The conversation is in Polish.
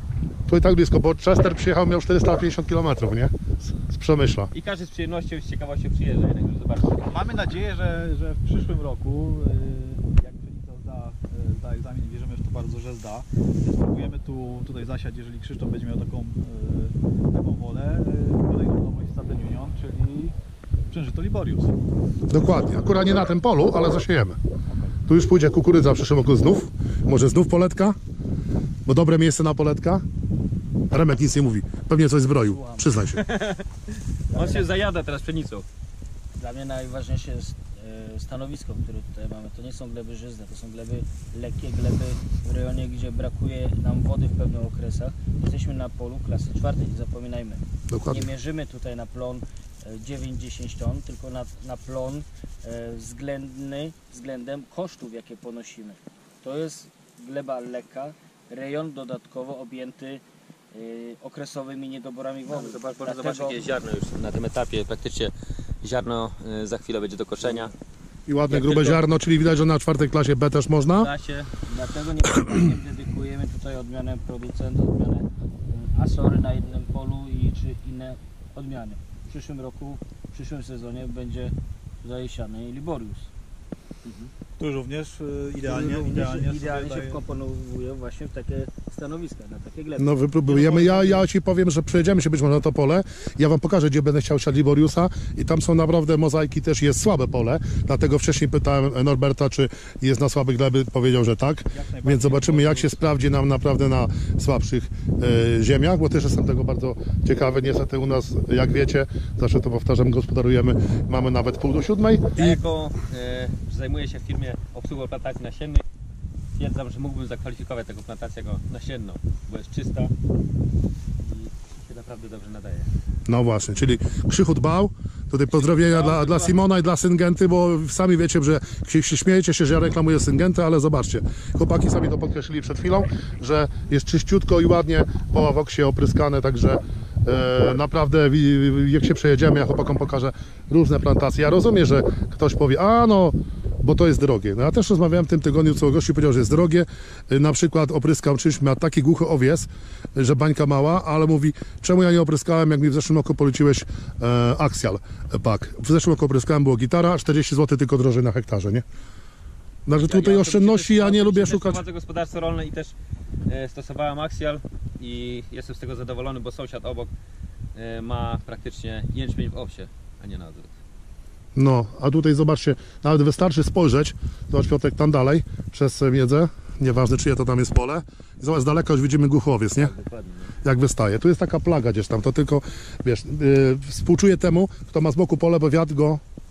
Tu i tak blisko, bo Chester przyjechał, miał 450 km, nie? Z, z Przemyśla. I każdy z przyjemnością i z ciekawością przyjeżdża jednak, żeby zobaczyć. Mamy nadzieję, że, że w przyszłym roku, y, jak Pszenica zda, y, zda egzamin, wierzymy w to bardzo, że zda, spróbujemy tu tutaj zasiać, jeżeli Krzysztof będzie miał taką, y, taką wolę, kolejną nowość Staten Union, czyli Przężyto Liborius. Dokładnie. Akurat nie na tym polu, ale zasiejemy. Tu już pójdzie kukurydza w przyszłym roku znów. Może znów poletka? Bo dobre miejsce na poletka. Remek nic nie mówi. Pewnie coś zbroił. Przyznaj się. On się zajada teraz pszenicą. Dla mnie najważniejsze jest e, stanowisko, które tutaj mamy. To nie są gleby żyzne, to są gleby lekkie, gleby w rejonie, gdzie brakuje nam wody w pewnych okresach. Jesteśmy na polu klasy czwartej, nie zapominajmy. Dokładnie. Nie mierzymy tutaj na plon e, 9-10 ton, tylko na, na plon e, względny względem kosztów, jakie ponosimy. To jest gleba lekka, rejon dodatkowo objęty e, okresowymi niedoborami wody. Zobacz, można Dlatego- zobaczyć, jakie ziarno już na tym etapie. Praktycznie ziarno y, za chwilę będzie do koszenia. I ładne, Jak grube tylko- ziarno, czyli widać, że na czwartej klasie B też można. Da się. Dlatego niepotrzebnie dedykujemy tutaj odmianę producenta, odmianę y, Asory na jednym polu i czy inne odmiany. W przyszłym roku, w przyszłym sezonie będzie tutaj siany Liborius. Tu również y, idealnie, Również idealnie, idealnie się wkomponowuje właśnie w takie stanowiska, na takie gleby. No wypróbujemy. Ja, ja ci powiem, że przejedziemy się być może na to pole. Ja wam pokażę, gdzie będę chciał siać Liboriusa i tam są naprawdę mozaiki, też jest słabe pole. Dlatego wcześniej pytałem Norberta, czy jest na słabe gleby. Powiedział, że tak. Więc zobaczymy, jak się sprawdzi nam naprawdę na słabszych e, ziemiach, bo też jestem tego bardzo ciekawy. Niestety u nas, jak wiecie, zawsze to powtarzam, gospodarujemy, mamy nawet pół do siódmej. Ja jako e, zajmuję się w firmie obsługą plantacji nasiennych, stwierdzam, że mógłbym zakwalifikować taką plantację jako nasienną, bo jest czysta i się naprawdę dobrze nadaje. No właśnie, czyli Krzychu dbał. Tutaj pozdrowienia dla, dla Simona i dla Syngenty, bo sami wiecie, że się, śmiejecie się, że ja reklamuję Syngentę, ale zobaczcie, chłopaki sami to podkreślili przed chwilą, że jest czyściutko i ładnie po awoksie opryskane, także e, naprawdę jak się przejedziemy, ja chłopakom pokażę różne plantacje. Ja rozumiem, że ktoś powie, a no, bo to jest drogie. No ja też rozmawiałem w tym tygodniu, co gościu powiedział, że jest drogie. Y, Na przykład opryskał czymś, ma taki głuchy owies, y, że bańka mała, ale mówi, czemu ja nie opryskałem, jak mi w zeszłym roku poleciłeś e, Axial Pack. W zeszłym roku opryskałem, było gitara, 40 zł tylko drożej na hektarze, nie? Także tutaj Ja oszczędności ja nie lubię szukać. Prowadzę gospodarstwo rolne i też e, stosowałem Axial i jestem z tego zadowolony, bo sąsiad obok e, ma praktycznie jęczmień w owsie, a nie na odwrót. No, a tutaj zobaczcie, nawet wystarczy spojrzeć, zobacz Piotrek tam dalej, przez miedzę, nieważne czyje to tam jest pole. I Zobacz, z daleka już widzimy głuchowiec, nie? Dokładnie. jak wystaje. Tu jest taka plaga gdzieś tam, to tylko, wiesz, yy, współczuję temu, kto ma z boku pole, bo wiatr go,